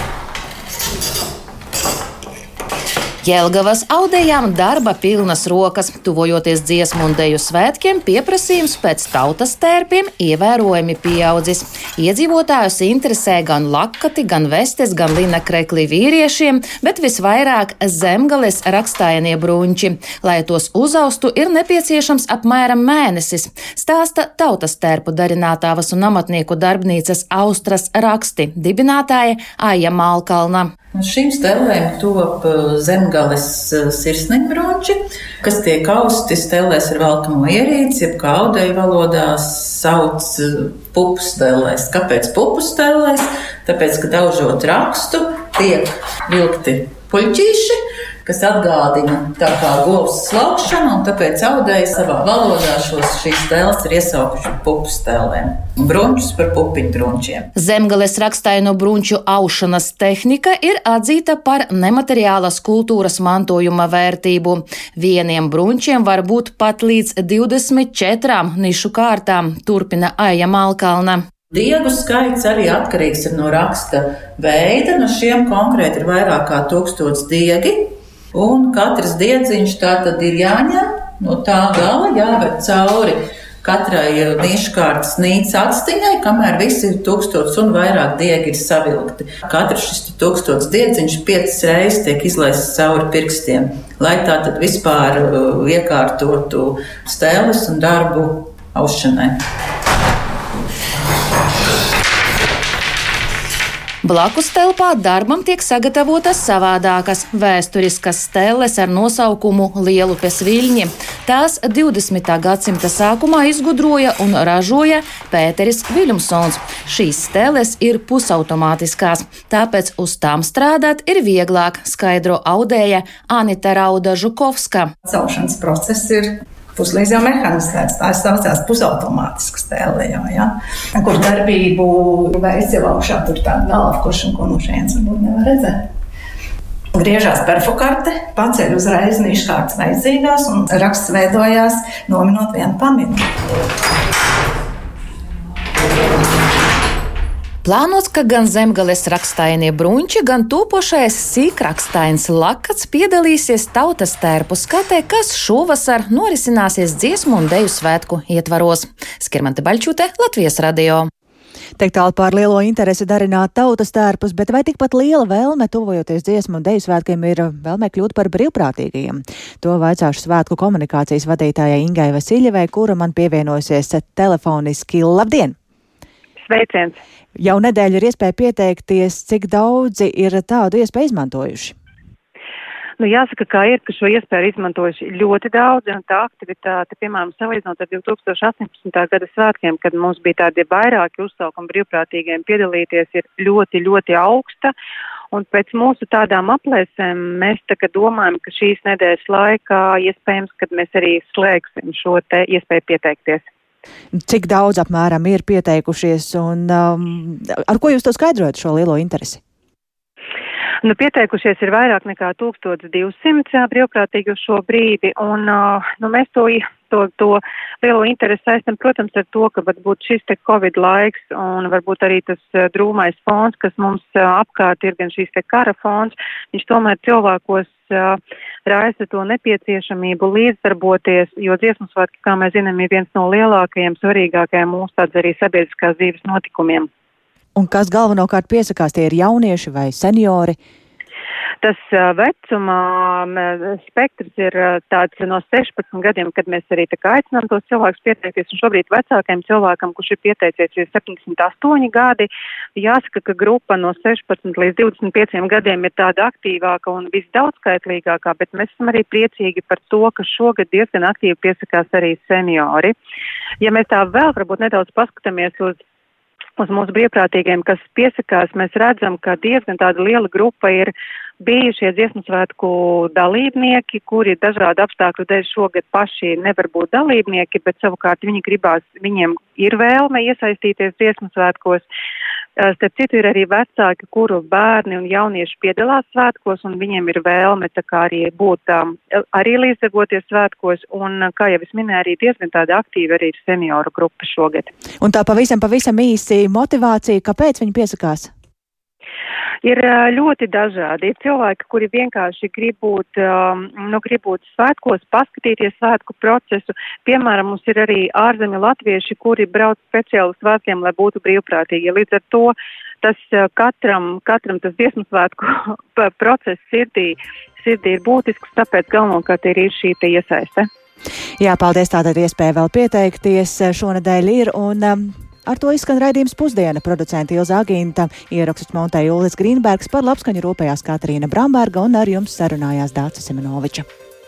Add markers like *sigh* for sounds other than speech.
Jelgavas audējām darba pilnas rokas, tuvojoties dziesmu un deju svētkiem, pieprasījums pēc tautas tērpiem ievērojami pieaudzis. Iedzīvotājus interesē gan lakati, gan vestes, gan lina krekli vīriešiem, bet visvairāk zemgales rakstājanie brunči. Lai tos uzaustu, ir nepieciešams apmēram mēnesis, stāsta tautas tērpu darinātāvas un amatnieku darbnīcas Austras raksti dibinātāja Aija Malkalna. Šīm stelēm top zemgales sirsniņbronči, kas tiek austi stelēs ar velkamo ierīci, jeb kā audeju valodā sauc pupu stelēs. Kāpēc pupu stelēs? Tāpēc, ka daužot rakstu, tiek vilkti puļķīši, kas atgādina tā kā govs slaukšanu, un tāpēc audēji savā valodā šos šīs stēles ir iesaukuši pupu stēlēm. Brunčus par pupiņu brunčiem. Zemgales rakstaino brunču aušanas tehnika ir atzīta par nemateriālas kultūras mantojuma vērtību. Vieniem brunčiem var būt pat līdz 24 nišu kārtām, turpina Aija Malkalna. Diegu skaits arī atkarīgs no raksta veida. No šiem konkrēti ir vairāk kā tūkstots diegi, un katrs diedziņš tā tad ir jāņem no tā gala, jāved cauri katrai niškārtas nīcas atstiņai, kamēr visi ir tūkstots un vairāk diegi ir savilkti. Katrs šis tūkstots diedziņš piecas reizes tiek izlaists cauri pirkstiem, lai tā tad vispār iekārtotu stēles un darbu aušanai. Blakus telpā darbam tiek sagatavotas savādākas vēsturiskas stēles ar nosaukumu Lielupes viļņi. Tās 20. gadsimta sākumā izgudroja un ražoja Pēteris Viljumsons. Šīs stēles ir pusautomātiskās, tāpēc uz tām strādāt ir vieglāk, skaidro audēja Anita Rauda Žukovska. Celšanas process ir puslīdz jau mehanizēts. Tā saucās pusautomātiska stēle, jau, ja? kur darbību veids jau augšā tur tāda galva, kurš un ko no šejienes varbūt nevar redzēt. Griežās perfokarte, paceļ uzreiz niškārtas vajadzīgās un raksts veidojās nominot vienu paminu. Plānots, ka gan zemgales rakstainie brunči, gan topošais sīkrakstains lakats piedalīsies tautas tērpu skatē, kas šovasar norisināsies dziesmu un deju svētku ietvaros. Skirmante Baļķute, Latvijas radio. Teikt tālu par lielo interesi darināt tautas tērpus, bet vai tikpat liela vēlme tuvojoties dziesmu un deju svētkiem ir vēlme kļūt par brīvprātīgajiem? To vaicāšu svētku komunikācijas vadītājai Ingai Vasiljevai, kura man pievienosies telefoniski. Labdien! Sveiciens! Jau nedēļa ir iespēja pieteikties, cik daudzi ir tādu iespēju izmantojuši? Nu, jāsaka, kā ir, ka šo iespēju izmantojuši ļoti daudzi, un tā aktivitāte, piemēram, salīdzinot ar 2018. gada svētkiem, kad mums bija tādi vairāki uzsaukumi brīvprātīgiem piedalīties, ir ļoti, ļoti augsta. Un pēc mūsu tādām aplēsēm mēs tagad domājam, ka šīs nedēļas laikā iespējams, kad mēs arī slēgsim šo te iespēju pieteikties. Cik daudz apmēram ir pieteikušies un um, ar ko jūs to skaidrojat šo lielo interesi? Nu, pieteikušies ir vairāk nekā 1200 brīvprātīgi uz šo brīdi, un uh, nu, mēs to, to, to lielo interesi saistam, protams, ar to, ka varbūt šis te Covid laiks un varbūt arī tas uh, drūmais fons, kas mums uh, apkārt ir gan šīs te kara fons, viņš tomēr cilvēkos uh, raisa to nepieciešamību līdzdarboties, jo dziesmu svētki, kā mēs zinām, ir viens no lielākajiem, svarīgākajiem mūsu tāds arī sabiedriskās dzīves notikumiem. Un kas galvenokārt piesakās, tie ir jaunieši vai seniori? Tas vecuma spektrs ir tāds no 16 gadiem, kad mēs arī tā kā aicinām tos cilvēkus pieteikties, un šobrīd vecākajam cilvēkam, kurš ir pieteicies, ir 78 gadi. Jāsaka, ka grupa no 16 līdz 25 gadiem ir tāda aktīvāka un visdaudzskaitlīgākā, bet mēs esam arī priecīgi par to, ka šogad diezgan aktīvi piesakās arī seniori. Ja mēs tā vēl varbūt nedaudz paskatāmies uz uz mūsu brīvprātīgiem, kas piesakās, mēs redzam, ka diezgan tāda liela grupa ir bija šie dziesmu svētku dalībnieki, kuri dažādu apstākļu dēļ šogad paši nevar būt dalībnieki, bet savukārt viņi gribās, viņiem ir vēlme iesaistīties dziesmu svētkos. Starp citu, ir arī vecāki, kuru bērni un jaunieši piedalās svētkos, un viņiem ir vēlme tā kā arī būt, um, arī līdzdegoties svētkos, un, kā jau es minēju, arī diezgan tāda aktīva arī ir senioru grupa šogad. Un tā pavisam, pavisam īsi motivācija, kāpēc viņi piesakās? Ir ļoti dažādi. Ir cilvēki, kuri vienkārši grib būt, nu, grib būt svētkos, paskatīties svētku procesu. Piemēram, mums ir arī ārzemju latvieši, kuri brauc speciāli svētkiem, lai būtu brīvprātīgi. Līdz ar to tas katram, katram tas dziesmu svētku *laughs* process sirdī, sirdī ir būtisks, tāpēc galvenokārt ir šī iesaiste. Jā, paldies. Tātad iespēja vēl pieteikties šonadēļ ir. Un, um, Ar to izskan raidījums pusdiena. Producenti Ilza Agīnta, ieraksts Montē Jūlis Grīnbergs, par labskaņu rūpējās Katrīna Bramberga un ar jums sarunājās Dācis Simenoviča.